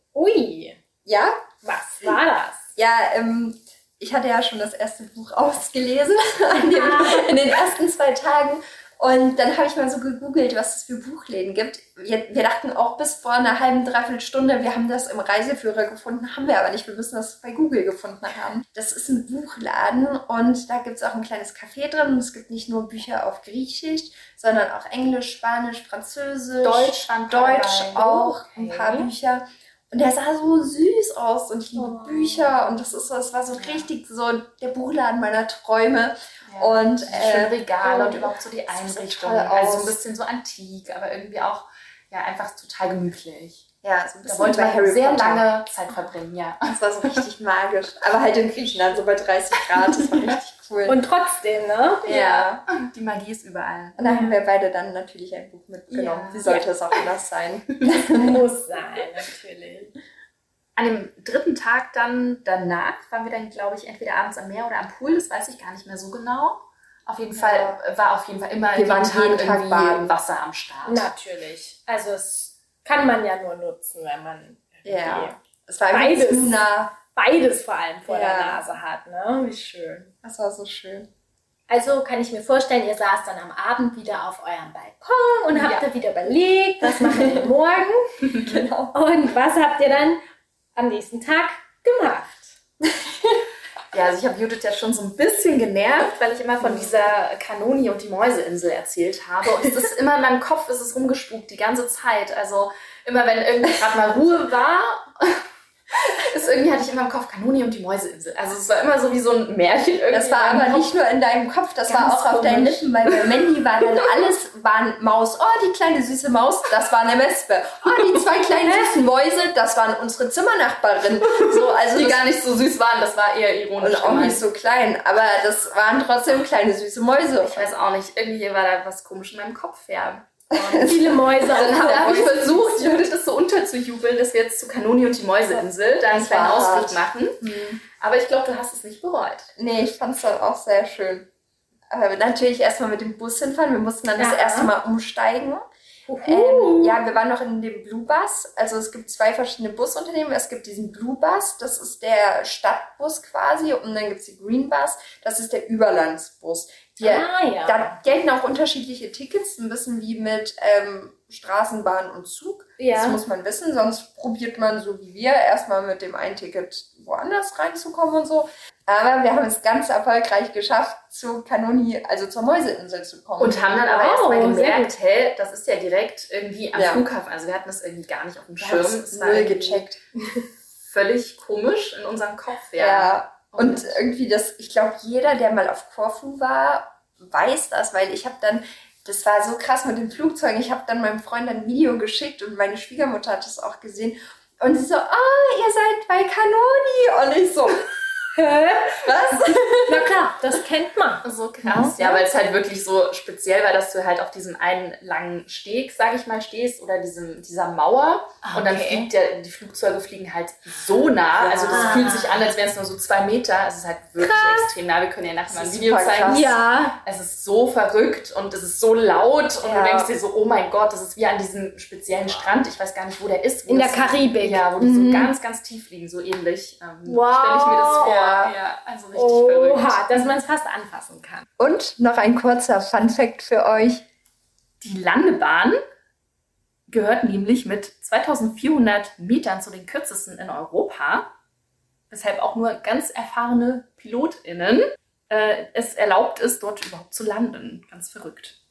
Ui, Ja, was war das? ja ähm, ich hatte ja schon das erste Buch ausgelesen dem, in den ersten zwei Tagen. Und dann habe ich mal so gegoogelt, was es für Buchläden gibt. Wir, wir dachten auch bis vor einer halben, dreiviertel Stunde, wir haben das im Reiseführer gefunden, haben wir aber nicht. Wir müssen das bei Google gefunden haben. Das ist ein Buchladen und da gibt es auch ein kleines Café drin. Und es gibt nicht nur Bücher auf Griechisch, sondern auch Englisch, Spanisch, Französisch, Deutsch Deutsch auch, ein paar Bücher. Und der sah so süß aus und ich liebe Oh. Bücher und das ist so, es war so richtig so der Buchladen meiner Träume. Ja. Und äh, schönen Regale oh, und überhaupt so die Einrichtung. Also ein bisschen so antik, aber irgendwie auch ja, einfach total gemütlich. ja, so ein Da bisschen wollte bei man Harry sehr Potter. lange Zeit verbringen, ja. Das war so richtig magisch. Aber halt in Griechenland, so bei 30 Grad, das war richtig cool. Und trotzdem, ne? ja. Die Magie ist überall. Und da haben wir beide dann natürlich ein Buch mitgenommen. Ja. Wie sollte es auch anders sein? Muss sein, natürlich. An dem dritten Tag dann danach waren wir dann, glaube ich, entweder abends am Meer oder am Pool, das weiß ich gar nicht mehr so genau. Auf jeden Fall war auf jeden Fall immer Wir waren jeden Tag irgendwie baden. Wasser am Start. Natürlich. Also es kann man ja nur nutzen, wenn man Ja. Es war zu nah. Beides vor allem vor der Ja. Nase hat, ne? Wie schön. Das war so schön. Also kann ich mir vorstellen, ihr saßt dann am Abend wieder auf eurem Balkon und habt Ja. da wieder überlegt, was machen wir morgen? Genau. Und was habt ihr dann am nächsten Tag gemacht? Ja, also ich habe Judith ja schon so ein bisschen genervt, weil ich immer von dieser Kanoni und die Mäuseinsel erzählt habe. Und es ist immer in meinem Kopf, ist es rumgespukt die ganze Zeit. Also immer wenn irgendwie gerade mal Ruhe war, ist irgendwie hatte ich immer im Kopf Kanoni und die Mäuseinsel. Also es war immer so wie so ein Märchen irgendwie. Das war aber nicht nur in deinem Kopf, das war Ganz auch auf deinen komisch. Lippen, weil bei Mandy war dann alles, waren Maus, oh, die kleine süße Maus, das war eine Wespe. Oh, die zwei kleinen süßen Mäuse, das waren unsere Zimmernachbarin. So, also die gar nicht so süß waren, das war eher ironisch. und auch nicht so klein, aber das waren trotzdem kleine süße Mäuse. Ich weiß auch nicht, irgendwie war da was komisch in meinem Kopf, ja. Viele Mäuse. Dann auf habe ich versucht, Judith das so unterzujubeln, dass wir jetzt zu Kanoni und die Mäuseinsel da einen Das kleinen Ausflug machen. Aber ich glaube, du hast es nicht bereut. Nee, ich fand es dann auch sehr schön. Aber natürlich erstmal mit dem Bus hinfahren. Wir mussten dann das Ja. erste Mal umsteigen. Ähm, ja, wir waren noch in dem Blue Bus. Also es gibt zwei verschiedene Busunternehmen. Es gibt diesen Blue Bus, das ist der Stadtbus quasi. Und dann gibt es die Green Bus, das ist der Überlandsbus. Die, ah, ja. Da gelten auch unterschiedliche Tickets, ein bisschen wie mit ähm, Straßenbahn und Zug. Ja. Das muss man wissen, sonst probiert man so wie wir erstmal mit dem einen Ticket woanders reinzukommen und so. Aber wir haben es ganz erfolgreich geschafft, zu Kanoni, also zur Mäuseinsel zu kommen. Und haben dann aber Wow, erstmal gemerkt, hey, das ist ja direkt irgendwie am Ja. Flughafen. Also wir hatten das irgendwie gar nicht auf dem Schirm. Es null gecheckt. Völlig komisch in unserem Kopf, Ja. ja. Und irgendwie das, ich glaube, jeder, der mal auf Korfu war, weiß das, weil ich habe dann, das war so krass mit den Flugzeugen, ich habe dann meinem Freund ein Video geschickt und meine Schwiegermutter hat es auch gesehen. Und sie so, ah, ihr seid bei Kanoni. Und ich so, Hä? was? Na klar, das kennt man. So krass. Ja, weil es halt wirklich so speziell war, dass du halt auf diesem einen langen Steg, sag ich mal, stehst oder diesem, dieser Mauer. Und dann Okay. fliegt der, die Flugzeuge fliegen halt so nah. Ja. Also das fühlt sich an, als wären es nur so zwei Meter. Es ist halt wirklich extrem nah. Wir können ja nachher mal ein Video zeigen. krass. Ja. Es ist so verrückt und es ist so laut und Ja. du denkst dir so, oh mein Gott, das ist wie an diesem speziellen Strand. Ich weiß gar nicht, wo der ist. Wo In der Karibik. Ja, wo die Mhm. so ganz, ganz tief liegen, so ähnlich. Ähm, Wow. Stelle ich mir das vor. Ja. Also richtig verrückt. Oha, dass man es fast anfassen kann. Und noch ein kurzer Fun-Fact für euch. Die Landebahn gehört nämlich mit 2400 Metern zu den kürzesten in Europa. weshalb auch nur ganz erfahrene PilotInnen äh, es erlaubt ist, dort überhaupt zu landen. Ganz verrückt.